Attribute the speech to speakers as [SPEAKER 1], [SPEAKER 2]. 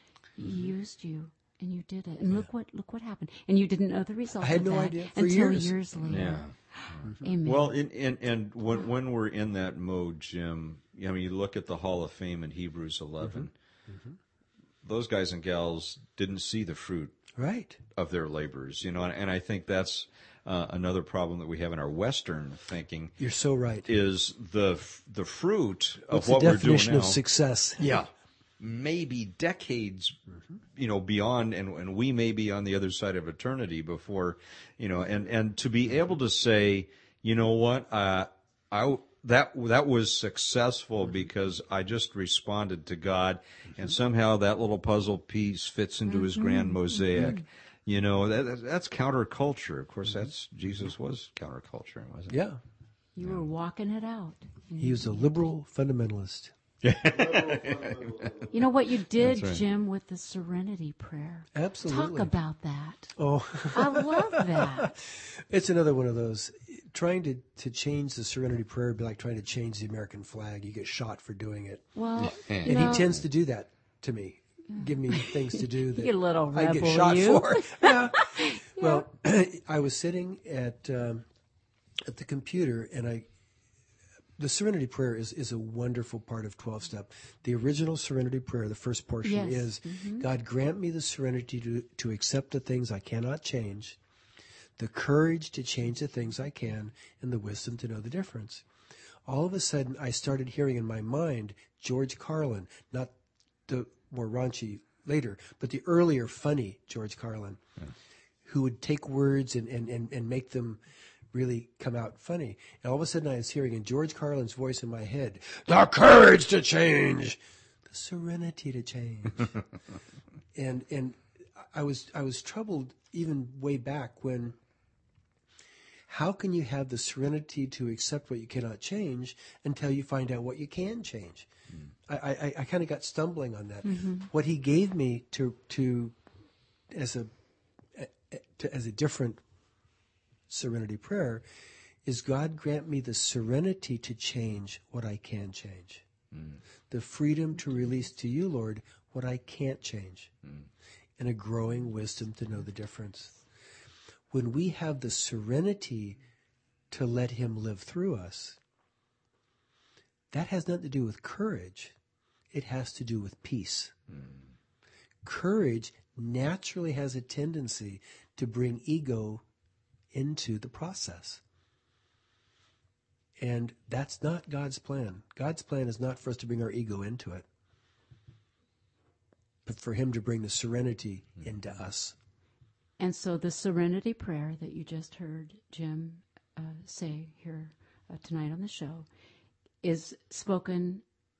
[SPEAKER 1] he used you and you did it. And look what look what happened. And you didn't know the result
[SPEAKER 2] I had
[SPEAKER 1] of
[SPEAKER 2] no
[SPEAKER 1] that
[SPEAKER 2] idea for
[SPEAKER 1] until
[SPEAKER 2] years.
[SPEAKER 1] years later.
[SPEAKER 3] Yeah. Mm-hmm.
[SPEAKER 1] Amen.
[SPEAKER 3] Well, in, in, and when when we're in that mode, Jim, I mean, you look at the Hall of Fame in Hebrews 11 mm-hmm. Mm-hmm. Those guys and gals didn't see the fruit
[SPEAKER 2] Right.
[SPEAKER 3] of their labors, you know, and, and I think that's uh, another problem that we have in our Western thinking
[SPEAKER 2] You're so right.
[SPEAKER 3] is the the fruit of what
[SPEAKER 2] the
[SPEAKER 3] we're doing
[SPEAKER 2] definition
[SPEAKER 3] now.
[SPEAKER 2] of success?
[SPEAKER 3] Yeah, maybe decades, mm-hmm. you know, beyond, and and we may be on the other side of eternity before, you know, and and to be mm-hmm. able to say, you know what, uh, I that that was successful mm-hmm. because I just responded to God, and somehow that little puzzle piece fits into His grand mosaic. You know, that, that- that's counterculture. Of course, that's Jesus was counterculture, wasn't he?
[SPEAKER 2] Yeah.
[SPEAKER 1] you were walking it out.
[SPEAKER 2] He was a liberal fundamentalist.
[SPEAKER 1] You know what you did,
[SPEAKER 3] right.
[SPEAKER 1] Jim, with the serenity prayer?
[SPEAKER 2] Absolutely.
[SPEAKER 1] Talk about that.
[SPEAKER 2] Oh,
[SPEAKER 1] I love that.
[SPEAKER 2] it's another one of those. Trying to, to change the Serenity Prayer would be like trying to change the American flag. You get shot for doing it.
[SPEAKER 1] Well, you
[SPEAKER 2] And
[SPEAKER 1] know,
[SPEAKER 2] he tends to do that to me. Give me things to do that
[SPEAKER 1] get a little
[SPEAKER 2] I get shot
[SPEAKER 1] you.
[SPEAKER 2] for. Yeah. Well, I was sitting at um, at the computer and I the Serenity Prayer is, is a wonderful part of 12 step. The original Serenity Prayer, the first portion
[SPEAKER 1] Yes.
[SPEAKER 2] is mm-hmm. God grant me the serenity to, to accept the things I cannot change, the courage to change the things I can, and the wisdom to know the difference. All of a sudden, I started hearing in my mind George Carlin, not the more raunchy later, but the earlier funny George Carlin, who would take words and, and, and, and make them really come out funny. And all of a sudden I was hearing in George Carlin's voice in my head, the courage to change, the serenity to change. and, and I was, I was troubled even way back when how can you have the serenity to accept what you cannot change until you find out what you can change? Hmm. I, I, I kind of got stumbling on that. Mm-hmm. What he gave me to to as a to, as a different serenity prayer is God grant me the serenity to change what I can change, mm. the freedom to release to you, Lord, what I can't change, mm. and a growing wisdom to know the difference. When we have the serenity to let him live through us, that has nothing to do with courage. It has to do with peace. Mm. Courage naturally has a tendency to bring ego into the process. And that's not God's plan. God's plan is not for us to bring our ego into it, but for Him to bring the serenity into us.
[SPEAKER 1] And so the serenity prayer that you just heard Jim uh, say here uh, tonight on the show is spoken